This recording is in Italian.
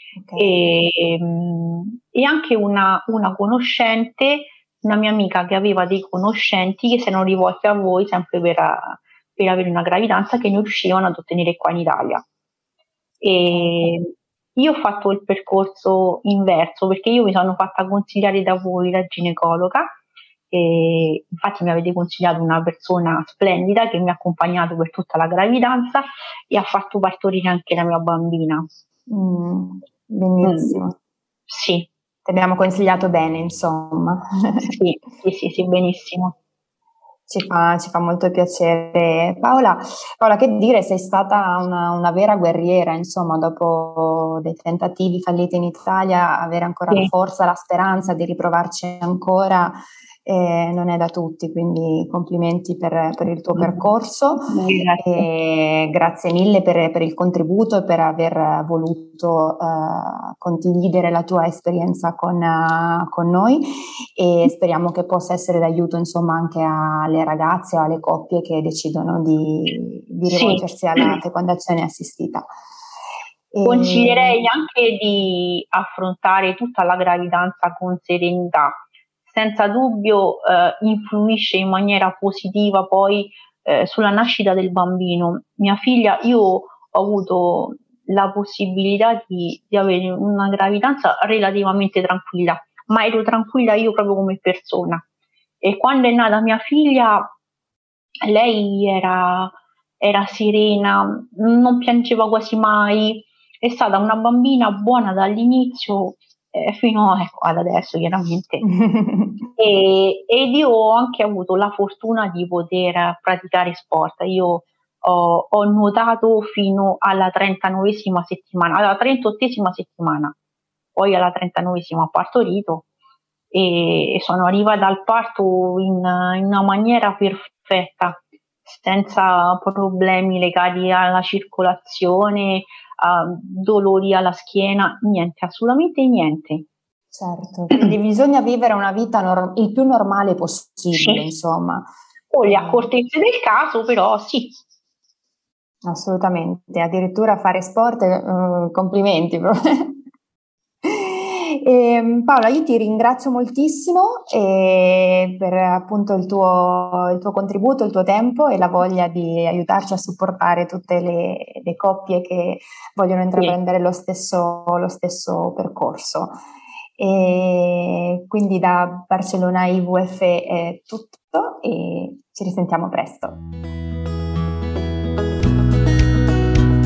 okay. e, ehm, e, anche una, una, conoscente, una mia amica che aveva dei conoscenti che si erano rivolti a voi sempre per, per avere una gravidanza che non riuscivano ad ottenere qua in Italia. E, io ho fatto il percorso inverso perché io mi sono fatta consigliare da voi la ginecologa e infatti mi avete consigliato una persona splendida che mi ha accompagnato per tutta la gravidanza e ha fatto partorire anche la mia bambina. Mm, benissimo. Mm, sì. Ti abbiamo consigliato bene, insomma. sì, sì, sì, sì, benissimo. Ci fa, ci fa, molto piacere. Paola, Paola, che dire, sei stata una, una, vera guerriera, insomma, dopo dei tentativi falliti in Italia, avere ancora sì. la forza, la speranza di riprovarci ancora eh, non è da tutti, quindi complimenti per, per il tuo percorso. Grazie, grazie mille per, per, il contributo e per aver voluto uh, condividere la tua esperienza con, uh, con, noi e speriamo che possa essere d'aiuto insomma anche alle ragazze o alle coppie che decidono di, di rivolgersi sì. alla fecondazione assistita. Consiglierei anche di affrontare tutta la gravidanza con serenità senza dubbio eh, influisce in maniera positiva poi eh, sulla nascita del bambino. Mia figlia, io ho avuto la possibilità di, di avere una gravidanza relativamente tranquilla, ma ero tranquilla io proprio come persona. E quando è nata mia figlia, lei era, era serena, non piangeva quasi mai, è stata una bambina buona dall'inizio eh, fino ecco, ad adesso chiaramente. e, ed io ho anche avuto la fortuna di poter praticare sport. Io ho, ho nuotato fino alla 39esima settimana, alla 38esima settimana, poi alla 39esima ho partorito e sono arrivata al parto in, in una maniera perfetta, senza problemi legati alla circolazione, uh, dolori alla schiena, niente, assolutamente niente. Certo, quindi bisogna vivere una vita norm- il più normale possibile, sì. insomma. Con le accortezze del caso, però sì. Assolutamente, addirittura fare sport, uh, complimenti. E, ehm, Paola, io ti ringrazio moltissimo eh, per appunto il tuo, il tuo, contributo, il tuo tempo e la voglia di aiutarci a supportare tutte le, le coppie che vogliono intraprendere sì. lo, stesso, lo stesso percorso. E quindi da Barcellona IVF è tutto e ci risentiamo presto.